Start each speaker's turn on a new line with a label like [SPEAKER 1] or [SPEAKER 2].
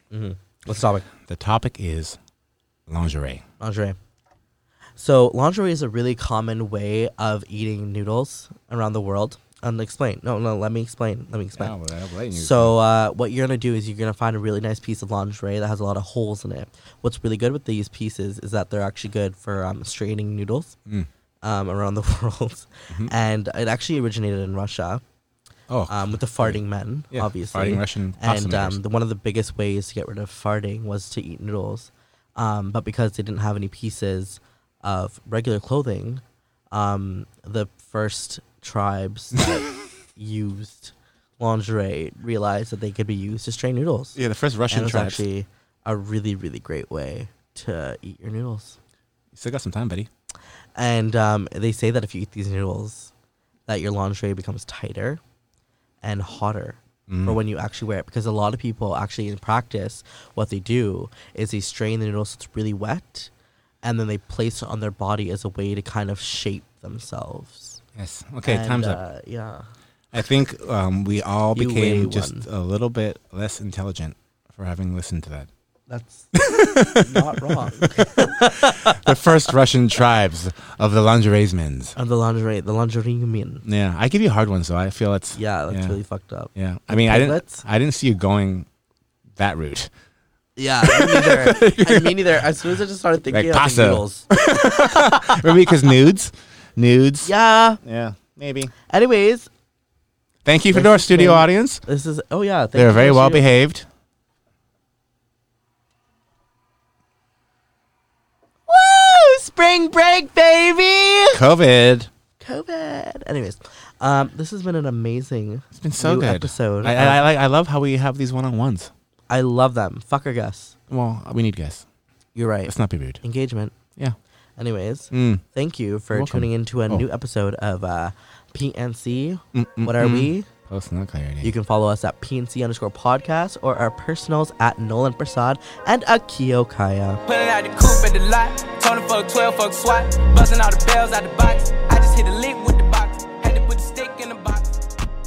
[SPEAKER 1] let's stop it.
[SPEAKER 2] The topic is lingerie.
[SPEAKER 1] Lingerie. So lingerie is a really common way of eating noodles around the world. Unexplained. No, no. Let me explain. Let me explain.
[SPEAKER 2] Oh,
[SPEAKER 1] So uh, what you're gonna do is you're gonna find a really nice piece of lingerie that has a lot of holes in it. What's really good with these pieces is that they're actually good for um, straightening noodles
[SPEAKER 2] Mm.
[SPEAKER 1] um, around the world, and it actually originated in Russia
[SPEAKER 2] oh,
[SPEAKER 1] um, with the farting men,
[SPEAKER 2] Yeah,
[SPEAKER 1] obviously.
[SPEAKER 2] farting Russian pasta
[SPEAKER 1] and
[SPEAKER 2] makers.
[SPEAKER 1] um, the, one of the biggest ways to get rid of farting was to eat noodles, um, but because they didn't have any pieces of regular clothing, um, the first tribes that used lingerie realized that they could be used to strain noodles.
[SPEAKER 2] yeah, the first
[SPEAKER 1] and
[SPEAKER 2] Russian
[SPEAKER 1] it's
[SPEAKER 2] tribes.
[SPEAKER 1] actually a really, really great way to eat your noodles.
[SPEAKER 2] You still got some time, buddy.
[SPEAKER 1] And um, they say that if you eat these noodles, that your lingerie becomes tighter and hotter
[SPEAKER 2] Mm.
[SPEAKER 1] for when you actually wear it. Because a lot of people actually in practice, what they do is they strain the noodles so it's really wet, and then they place it on their body as a way to kind of shape themselves.
[SPEAKER 2] Yes. Okay,
[SPEAKER 1] And,
[SPEAKER 2] time's up.
[SPEAKER 1] uh, Yeah.
[SPEAKER 2] I think um, we all
[SPEAKER 1] You weigh
[SPEAKER 2] became just
[SPEAKER 1] one.
[SPEAKER 2] a little bit less intelligent for having listened to that.
[SPEAKER 1] That's not wrong.
[SPEAKER 2] the first Russian tribes of the lingerie-mens.
[SPEAKER 1] And the lingerie, the lingerie men.
[SPEAKER 2] Yeah, I give you hard ones though. I feel it's
[SPEAKER 1] Yeah, that's
[SPEAKER 2] yeah,
[SPEAKER 1] really fucked up.
[SPEAKER 2] yeah. I mean, I didn't
[SPEAKER 1] piglets?
[SPEAKER 2] I didn't see you going that route.
[SPEAKER 1] Yeah, me neither. and me neither. As soon as I just started
[SPEAKER 2] Like
[SPEAKER 1] thinking about
[SPEAKER 2] pasta.
[SPEAKER 1] noodles.
[SPEAKER 2] Maybe because nudes, nudes.
[SPEAKER 1] Yeah.
[SPEAKER 2] yeah, maybe.
[SPEAKER 1] Anyways,
[SPEAKER 2] Thank you for
[SPEAKER 1] This
[SPEAKER 2] our
[SPEAKER 1] has
[SPEAKER 2] studio
[SPEAKER 1] been-
[SPEAKER 2] audience.
[SPEAKER 1] This is oh yeah, thank
[SPEAKER 2] They're
[SPEAKER 1] you
[SPEAKER 2] very
[SPEAKER 1] for
[SPEAKER 2] well
[SPEAKER 1] shooting.
[SPEAKER 2] behaved.
[SPEAKER 1] Woo! Oh, Spring break, baby.
[SPEAKER 2] COVID.
[SPEAKER 1] COVID. Anyways, um, this has been an amazing.
[SPEAKER 2] It's been so
[SPEAKER 1] new
[SPEAKER 2] good.
[SPEAKER 1] episode.
[SPEAKER 2] I, I, I like. I love how we have these one-on-ones.
[SPEAKER 1] I love them. Fucker Gus.
[SPEAKER 2] Well, we need guests.
[SPEAKER 1] You're right.
[SPEAKER 2] Let's not be rude.
[SPEAKER 1] Engagement.
[SPEAKER 2] Yeah.
[SPEAKER 1] Anyways,
[SPEAKER 2] Mm.
[SPEAKER 1] thank you for
[SPEAKER 2] You're welcome.
[SPEAKER 1] tuning in to a
[SPEAKER 2] Oh.
[SPEAKER 1] new episode of uh, PNC.
[SPEAKER 2] Mm, mm,
[SPEAKER 1] What are
[SPEAKER 2] mm.
[SPEAKER 1] we?
[SPEAKER 2] Post not clarity.
[SPEAKER 1] You can follow us at PNC underscore podcast or our personals at Nolan Prasad and Akio Kaya.
[SPEAKER 3] Pulling out the coupe at the lot. Tony fuck 12, fuck SWAT. Busting all the bells out the box. Mm.